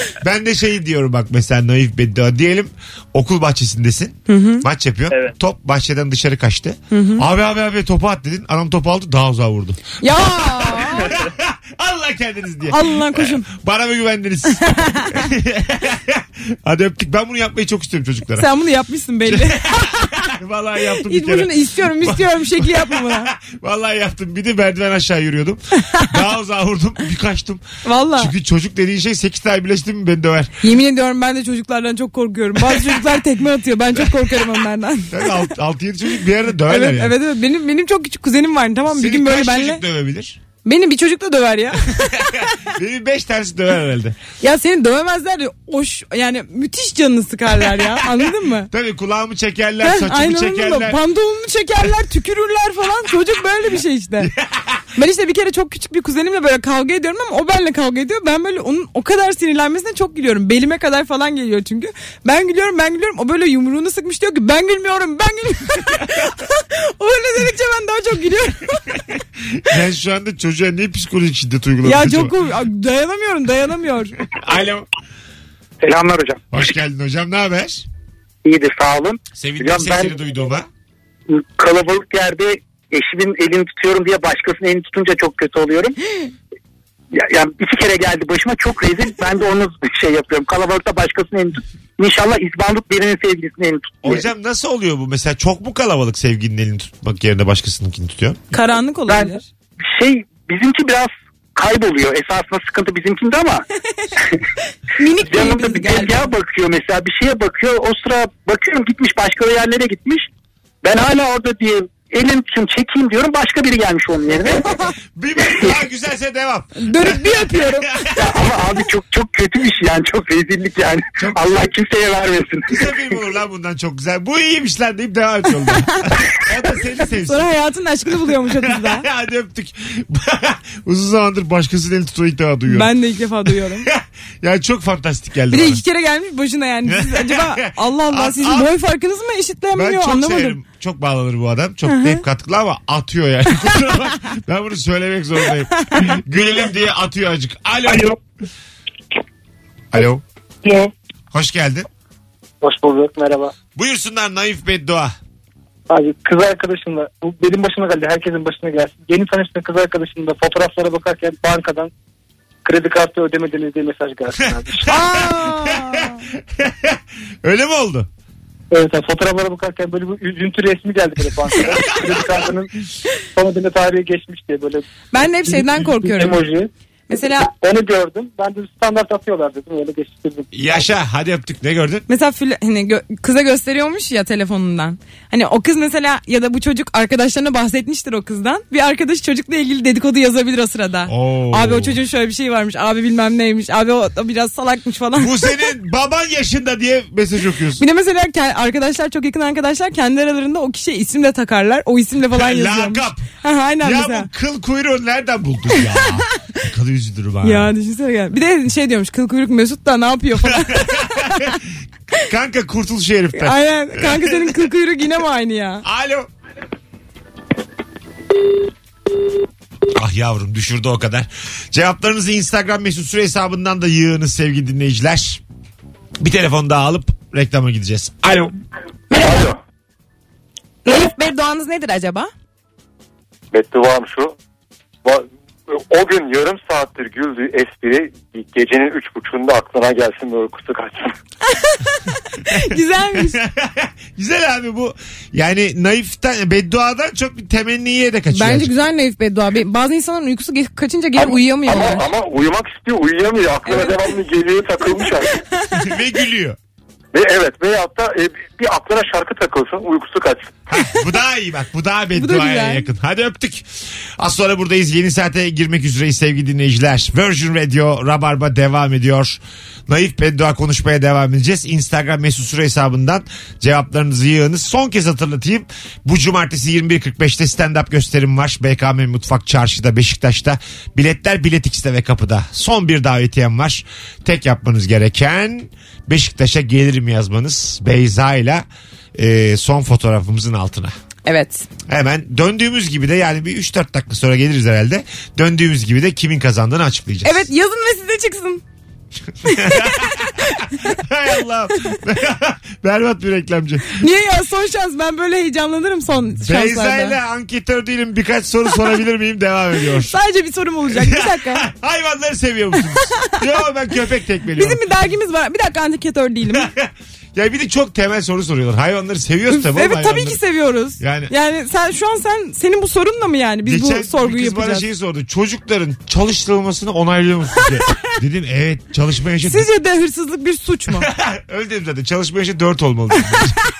Ben de şey diyorum bak mesela naif beddua. Diyelim okul bahçesindesin. Maç yapıyorsun. Top bahçeden dışarı kaçtı. Abi abi abi topu at dedin. Adam topu aldı daha uzağa vurdu. Ya Allah kendiniz diye. alın lan koşun. Bana mı güvendiniz? Hadi öptük. Ben bunu yapmayı çok istiyorum çocuklara. Sen bunu yapmışsın belli. Vallahi yaptım bir İlk kere. boşuna istiyorum istiyorum şekli yapma buna. Vallahi yaptım. Bir de merdiven aşağı yürüyordum. Daha uzağa vurdum. Bir kaçtım. Valla. Çünkü çocuk dediğin şey 8 tane birleşti mi beni döver. Yemin ediyorum ben de çocuklardan çok korkuyorum. Bazı çocuklar tekme atıyor. Ben çok korkarım onlardan. Yani 6-7 çocuk bir yerde döverler evet, yani. evet evet benim benim çok küçük kuzenim var tamam mı? bir Seni gün böyle kaç benle çocuk dövebilir? beni bir çocuk da döver ya. Benim 5 tanesi döver herhalde. ya seni dövemezler de hoş yani müthiş canını sıkarlar ya anladın mı? Tabii kulağımı çekerler, Ben saçımı aynı çekerler. çekerler. pantolonunu çekerler, tükürürler falan. Çocuk böyle bir şey işte. Ben işte bir kere çok küçük bir kuzenimle böyle kavga ediyorum ama o benimle kavga ediyor. Ben böyle onun o kadar sinirlenmesine çok gülüyorum. Belime kadar falan geliyor çünkü. Ben gülüyorum ben gülüyorum. O böyle yumruğunu sıkmış diyor ki ben gülmüyorum ben gülmüyorum. o öyle dedikçe ben daha çok gülüyorum. Ben şu anda çocuğa niye psikolojik şiddet uyguladım? ya acaba? çok dayanamıyorum dayanamıyor. Alo. Selamlar hocam. Hoş geldin hocam. Ne haber? İyidir sağ olun. Sevindim Hocam ben- sesini duyduğuma. Kalabalık yerde eşimin elini tutuyorum diye başkasının elini tutunca çok kötü oluyorum. Ya, yani iki kere geldi başıma çok rezil. Ben de onu şey yapıyorum. Kalabalıkta başkasının elini tut. İnşallah izbanlık birinin sevgilisinin elini tut. diye. Hocam nasıl oluyor bu? Mesela çok mu kalabalık sevginin elini tutmak yerine başkasınınkini tutuyor? Karanlık olabilir. Şey bizimki biraz kayboluyor. Esasında sıkıntı bizimkinde ama Minik Yanımda değiliz bir galiba. tezgaha bakıyor mesela bir şeye bakıyor. O sıra bakıyorum gitmiş başka yerlere gitmiş. Ben hala orada diyeyim elim tutayım çekeyim diyorum başka biri gelmiş onun yerine. Bir bak daha güzelse devam. Dönüp bir öpüyorum. Ya ama abi çok çok kötü bir şey yani çok rezillik yani. Allah kimseye vermesin. Kısa film olur lan bundan çok güzel. Bu iyiymiş lan deyip devam et yolda. o da seni sevsin. Sonra hayatın aşkını buluyormuş o kızda. Hadi öptük. Uzun zamandır başkasının elini tutuyor ilk defa duyuyorum. Ben de ilk defa duyuyorum. Yani çok fantastik geldi Bir de bana. iki kere gelmiş başına yani. Siz acaba Allah Allah At- sizin at. boy farkınız mı Ben eşitlenmiyor çok anlamadım. severim. Çok bağlanır bu adam. Çok Hı hı. da hep katkılı ama atıyor yani. Kusura bak. ben bunu söylemek zorundayım. Gülelim diye atıyor acık. Alo. Alo. Alo. Hoş geldin. Hoş bulduk merhaba. Buyursunlar naif beddua. Abi kız arkadaşımla bu benim başıma geldi herkesin başına gelsin. Yeni tanıştığım kız arkadaşımla fotoğraflara bakarken bankadan kredi kartı ödemediniz diye mesaj geldi. abi. Öyle mi oldu? evet abi, fotoğraflara bakarken böyle bir üzüntü resmi geldi böyle bankadan. kredi kartının son ödeme tarihi geçmiş diye böyle. Ben de hep şeyden korkuyorum. Emoji. Mesela Onu gördüm. Ben de standart atıyorlar dedim. Öyle geçiştirdim. Yaşa hadi öptük ne gördün? Mesela fil- hani gö- kıza gösteriyormuş ya telefonundan. Hani o kız mesela ya da bu çocuk arkadaşlarına bahsetmiştir o kızdan. Bir arkadaş çocukla ilgili dedikodu yazabilir o sırada. Oo. Abi o çocuğun şöyle bir şey varmış. Abi bilmem neymiş. Abi o, o biraz salakmış falan. Bu senin baban yaşında diye mesaj okuyorsun. Bir de mesela ke- arkadaşlar çok yakın arkadaşlar kendi aralarında o kişiye isim de takarlar. O isimle falan yazıyormuş. Lakap. Ha, Aynen ya mesela. bu kıl kuyruğu nereden buldun ya? Ne kadar üzülür ha. Ya düşünsene gel. Bir de şey diyormuş kıl kuyruk Mesut da ne yapıyor falan. Kanka kurtul şu heriften. Aynen. Kanka senin kıl kuyruk yine mi aynı ya? Alo. Ah yavrum düşürdü o kadar. Cevaplarınızı Instagram mesut süre hesabından da yığınız sevgili dinleyiciler. Bir telefon daha alıp reklama gideceğiz. Alo. Elif Bey doğanız nedir acaba? Bedduam şu. Va- o gün yarım saattir güldüğü espri gecenin üç buçuğunda aklına gelsin ve uykusu kaçsın. Güzelmiş. Güzel abi bu. Yani naiften, bedduadan çok bir temenniye de kaçıyor. Bence azıcık. güzel naif beddua. Be- Bazı insanların uykusu ge- kaçınca gelir uyuyamıyorlar. Ama, ama uyumak istiyor uyuyamıyor. Aklına devamlı geliyor takılmış artık. Ve gülüyor. Ve evet veyahut da e, bir aklına şarkı takılsın uykusu kaçsın. bu daha iyi bak. Bu daha Bu da bedduaya güzel. yakın. Hadi öptük. Az sonra buradayız. Yeni saate girmek üzereyiz sevgili dinleyiciler. Virgin Radio Rabarba devam ediyor. Naif beddua konuşmaya devam edeceğiz. Instagram mesut süre hesabından cevaplarınızı yığınız. Son kez hatırlatayım. Bu cumartesi 21.45'te stand-up gösterim var. BKM Mutfak Çarşı'da Beşiktaş'ta. Biletler Bilet X'te ve kapıda. Son bir davetiyem var. Tek yapmanız gereken Beşiktaş'a gelirim yazmanız. Beyza ile e, son fotoğrafımızın altına. Evet. Hemen döndüğümüz gibi de yani bir 3-4 dakika sonra geliriz herhalde. Döndüğümüz gibi de kimin kazandığını açıklayacağız. Evet yazın ve size çıksın. Hay Allah. Berbat bir reklamcı. Niye ya son şans ben böyle heyecanlanırım son Beyza şanslarda. ile anketör değilim birkaç soru sorabilir miyim devam ediyor. Sadece bir sorum olacak. Bir dakika. Hayvanları seviyor musunuz? Yo ben köpek tekmeliyorum. Bizim bir dergimiz var. Bir dakika anketör değilim. Ya bir de çok temel soru soruyorlar. Hayvanları seviyoruz tabii. evet oğlum tabii ki hayvanları. seviyoruz. Yani- Yani, sen şu an sen senin bu sorunla mı yani biz Geçen bu sorguyu bir kız bana şey- yapacağız? şeyi sordu. Çocukların çalıştırılmasını onaylıyor musunuz diye. Dedim evet çalışma yaşı. Sizce de hırsızlık bir suç mu? Öyle dedim zaten çalışma yaşı 4 olmalı.